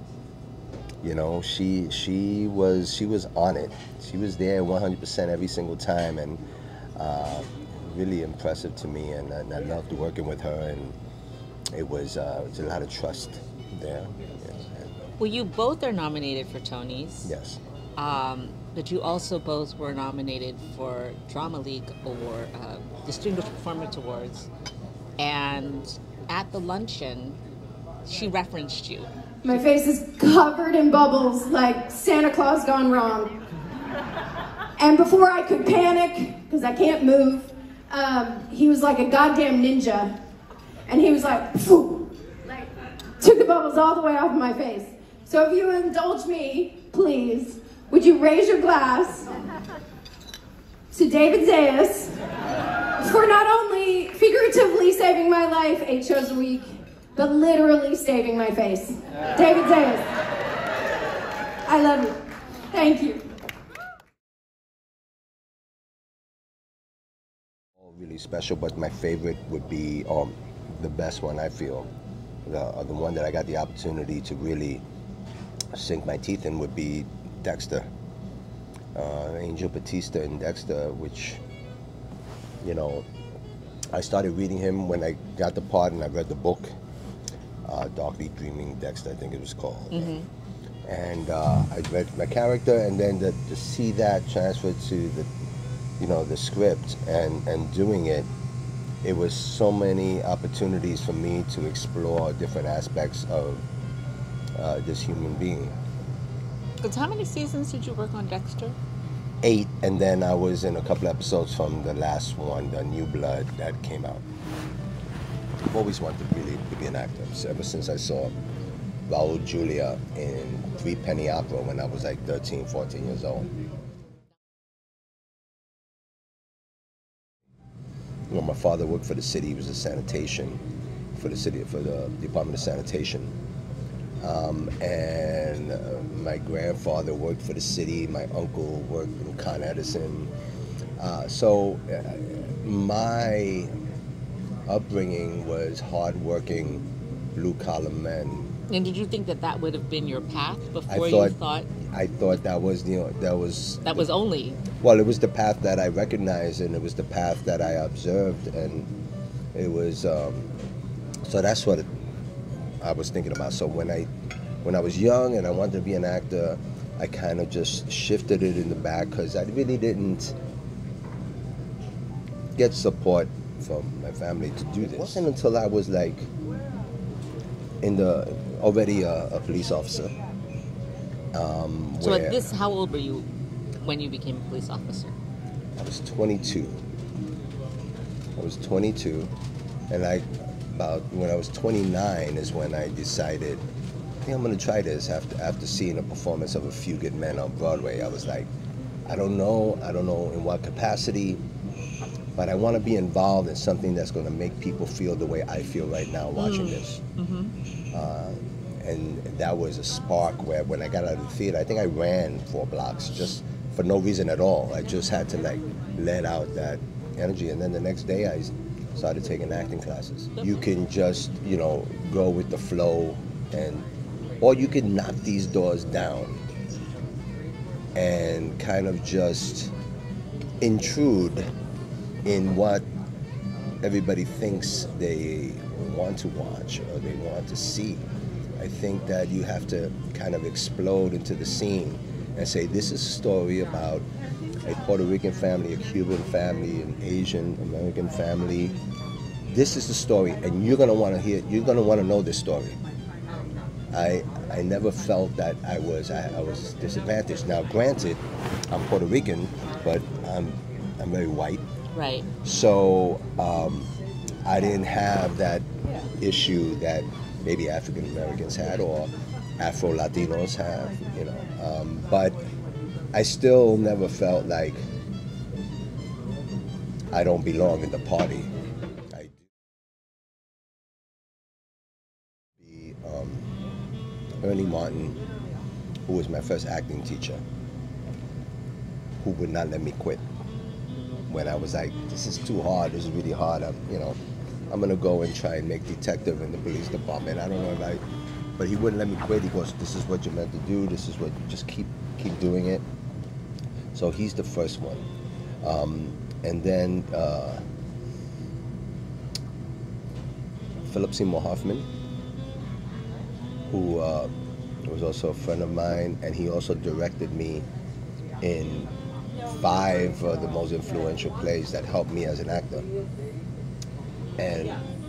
you know, she she was she was on it. She was there 100% every single time, and uh, really impressive to me. And, and, I loved working with her, and it was uh, it was a lot of trust there. well, you both are nominated for Tonys. Yes. Um, but you also both were nominated for Drama League Award, uh, Distinguished Performance Awards, and at the luncheon, she referenced you my face is covered in bubbles like Santa Claus gone wrong. And before I could panic, because I can't move, um, he was like a goddamn ninja. And he was like, Phew, like, took the bubbles all the way off of my face. So if you indulge me, please, would you raise your glass to David Zayas for not only figuratively saving my life eight shows a week, but literally saving my face. David Zayas. I love you. Thank you. All Really special, but my favorite would be um, the best one I feel. The, uh, the one that I got the opportunity to really sink my teeth in would be Dexter. Uh, Angel Batista and Dexter, which, you know, I started reading him when I got the part, and I read the book, uh, Darkly Dreaming Dexter, I think it was called. And uh, I read my character, and then to, to see that transferred to the, you know, the script and and doing it, it was so many opportunities for me to explore different aspects of uh, this human being. Because how many seasons did you work on Dexter? Eight, and then I was in a couple episodes from the last one, the New Blood that came out. I've always wanted really to be an actor. So ever since I saw Raul Julia in Threepenny Opera when I was like 13, 14 years old. You know, my father worked for the city. He was a sanitation for the city, for the Department of Sanitation. Um, and uh, my grandfather worked for the city. My uncle worked in Con Edison. Uh, so uh, my upbringing was hardworking, blue collar men. And did you think that that would have been your path I before thought, you thought I thought that was you know that was that was only? well, it was the path that I recognized, and it was the path that I observed, and it was. Um, so that's what it, I was thinking about. So when I, when I was young and I wanted to be an actor, I kind of just shifted it in the back because I really didn't get support from my family to do this. It wasn't until I was like in the already a, a police officer. Um, So at this, how old were you when you became a police officer? I was 22. I was 22, and I about when I was 29 is when I decided, I think I'm gonna try this. After after seeing a performance of A Few Good Men on Broadway, I was like, I don't know, I don't know in what capacity, but I want to be involved in something that's gonna make people feel the way I feel right now watching this. Uh, and that was a spark where when I got out of the theater, I think I ran four blocks just for no reason at all. I just had to like let out that energy. And then the next day I started taking acting classes. You can just, you know, go with the flow and, or you can knock these doors down and kind of just intrude in what everybody thinks they want to watch or they want to see. I think that you have to kind of explode into the scene and say, this is a story about a Puerto Rican family, a Cuban family, an Asian American family. This is the story, and you're gonna want to hear. You're gonna want to know this story. I I never felt that I was I, I was disadvantaged. Now, granted, I'm Puerto Rican, but I'm I'm very white. Right. So um, I didn't have that issue that maybe African Americans had or Afro Latinos have, you know. Um, but I still never felt like I don't belong in the party. Um, Ernie Martin, who was my first acting teacher, who would not let me quit when I was like, this is too hard, this is really hard. I'm, you know, I'm gonna go and try and make detective in the police department. I don't know if I, but he wouldn't let me quit. He goes, this is what you're meant to do. This is what, you just keep, keep doing it. So he's the first one. Um, and then uh, Philip Seymour Hoffman, who uh, was also a friend of mine, and he also directed me in five of the most influential plays that helped me as an actor. And